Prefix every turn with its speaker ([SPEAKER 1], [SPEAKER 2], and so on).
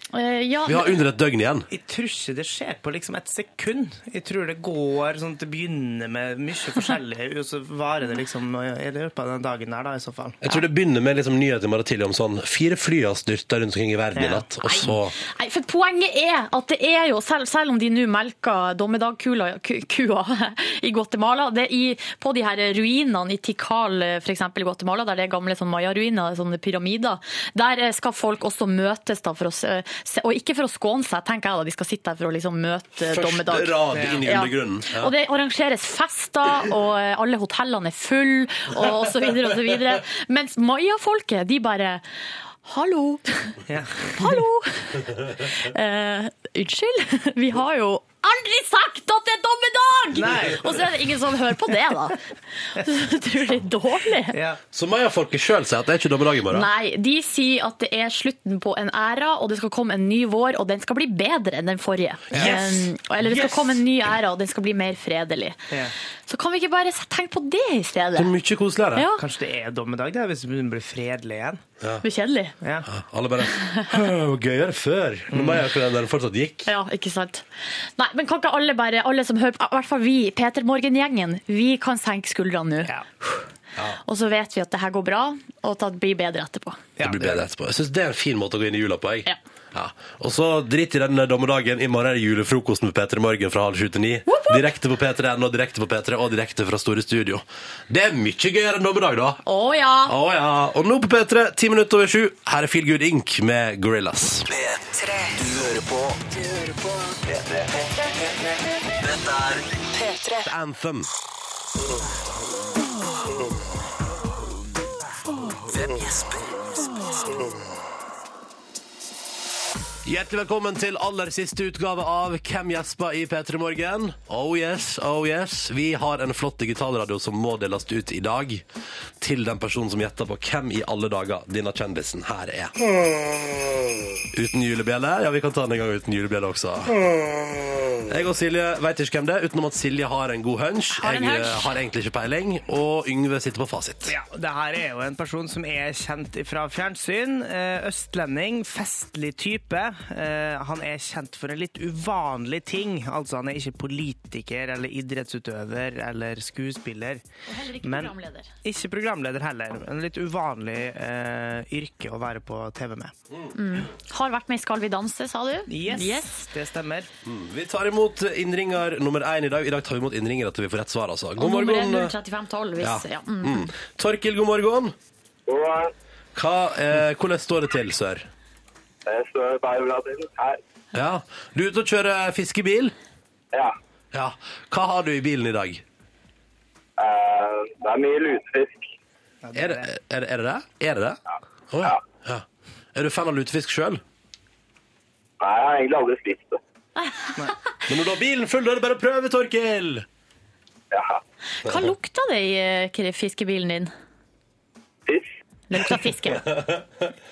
[SPEAKER 1] Eh, ja,
[SPEAKER 2] Vi har under et døgn igjen.
[SPEAKER 3] Jeg tror ikke det skjer på liksom et sekund. Jeg tror det går sånn at det begynner med mye forskjellig, og så varer det liksom i løpet av den dagen der, da, i så fall.
[SPEAKER 2] Jeg tror det begynner med liksom, nyhet i morgen tidlig om sånn fire fly har styrta rundt omkring i verden i natt, og så
[SPEAKER 1] Nei, for Poenget er at det er jo, selv, selv om de nå melker dommedagkula ku- kua i Guatemala det er i, På de her ruinene i Tikal f.eks. i Guatemala, der det er gamle sånn mayaruiner, sånne pyramider, der eh, skal folk også møtes, da, for å, s- se, og ikke for å skåne seg, tenker jeg da. De skal sitte der for å liksom møte
[SPEAKER 2] Første
[SPEAKER 1] dommedag.
[SPEAKER 2] rad inn i
[SPEAKER 1] Ja.
[SPEAKER 2] undergrunnen. Ja.
[SPEAKER 1] Og det arrangeres fester, og eh, alle hotellene er fulle, og og så videre og så videre. Mens mayafolket, de bare Hallo!
[SPEAKER 3] Ja.
[SPEAKER 1] Hallo! Eh, unnskyld, vi har jo aldri sagt at det er dommedag!
[SPEAKER 3] Nei.
[SPEAKER 1] Og så er det ingen som hører på det, da. Så tror de det er dårlig.
[SPEAKER 3] Ja.
[SPEAKER 2] Så mayafolket sjøl sier at det er ikke dommedag i morgen.
[SPEAKER 1] Nei, de sier at det er slutten på en æra, og det skal komme en ny vår, og den skal bli bedre enn den forrige.
[SPEAKER 3] Yes!
[SPEAKER 1] Um, eller det skal
[SPEAKER 3] Yes!
[SPEAKER 1] komme en ny æra, og den skal bli mer fredelig.
[SPEAKER 3] Ja.
[SPEAKER 1] Så kan vi ikke bare tenke på det i stedet?
[SPEAKER 2] Det er mye koseligere.
[SPEAKER 1] Ja,
[SPEAKER 3] Kanskje det er dommedag, det, hvis det begynner å bli fredelig igjen.
[SPEAKER 1] det blir kjedelig.
[SPEAKER 3] Ja.
[SPEAKER 2] Alle bare «Hø, Gøyere før, når mayakalenderen fortsatt gikk.
[SPEAKER 1] Ja, ikke sant. Nei, men kan ikke alle bare, alle som hører på, i hvert fall vi, Peter Morgen-gjengen, vi kan senke skuldrene nå.
[SPEAKER 3] Ja.
[SPEAKER 1] Og så vet vi at det her går bra, og at det blir bedre etterpå.
[SPEAKER 2] Det
[SPEAKER 3] Ja,
[SPEAKER 2] blir bedre etterpå. Jeg syns det er en fin måte å gå inn i jula på, jeg.
[SPEAKER 1] Ja.
[SPEAKER 2] Ja. Og så drit i den dommedagen. I morgen er det julefrokost med P3 Morgen fra halv sju til ni. Direkte på P3N og direkte på P3 og direkte fra Store Studio. Det er mye gøyere enn dommedag, da.
[SPEAKER 1] Å ja!
[SPEAKER 2] Å ja. Og nå på P3, ti minutter over sju, her er Feel Good Inc. med Gorillas.
[SPEAKER 4] P3. Du hører på. Du hører på. P3. Dette er P3.
[SPEAKER 2] Anthem.
[SPEAKER 4] Hvem gjesper?
[SPEAKER 2] Hjertelig velkommen til aller siste utgave av Hvem gjesper i P3 Morgen. Oh yes, oh yes. Vi har en flott digitalradio som må deles ut i dag til den personen som gjetter på hvem i alle dager denne kjendisen her er. Uten julebjelle? Ja, vi kan ta den en gang uten julebjelle også. Jeg og Silje veit ikke hvem det er, utenom at Silje har en god hunch.
[SPEAKER 1] Har en
[SPEAKER 2] Jeg eh,
[SPEAKER 1] hunch.
[SPEAKER 2] har egentlig ikke peiling, og Yngve sitter på fasit.
[SPEAKER 3] Ja, det her er jo en person som er kjent fra fjernsyn. eh, Østlending, festlig type. Eh, Han er kjent for en litt uvanlig ting. Altså, han er ikke politiker eller idrettsutøver eller skuespiller.
[SPEAKER 1] Heller ikke
[SPEAKER 3] Men-
[SPEAKER 1] programleder.
[SPEAKER 3] Ikke programleder heller. En litt uvanlig eh, yrke å være på TV med.
[SPEAKER 1] Har vært med i Skal vi danse, sa du?
[SPEAKER 3] Yes, det stemmer.
[SPEAKER 2] Vi tar imot innringer nummer én i dag. I dag tar vi imot innringere til vi får rett svar, altså. God
[SPEAKER 1] Og nummer
[SPEAKER 2] morgen.
[SPEAKER 1] er 03512, hvis
[SPEAKER 2] Ja.
[SPEAKER 1] ja. Mm.
[SPEAKER 2] Mm. Torkil, god morgen.
[SPEAKER 5] God morgen.
[SPEAKER 2] Hva, eh, hvordan står det til, sør?
[SPEAKER 5] Det står bare bra til. Her.
[SPEAKER 2] Ja. Du er ute og kjører fiskebil?
[SPEAKER 5] Ja.
[SPEAKER 2] Ja. Hva har du i bilen i dag?
[SPEAKER 5] Eh, det er mye lutefisk.
[SPEAKER 2] Er det er, det- er det? det? Er det det? Å, ja. ja. Er du fan av lutefisk sjøl?
[SPEAKER 5] Nei, jeg har egentlig aldri spist det.
[SPEAKER 2] Men når du har bilen full, da er det bare å prøve, Torkil!
[SPEAKER 5] Ja.
[SPEAKER 1] Hva lukta det i eh, fiskebilen din?
[SPEAKER 5] Fisk.
[SPEAKER 1] Det lukta fiske. Jeg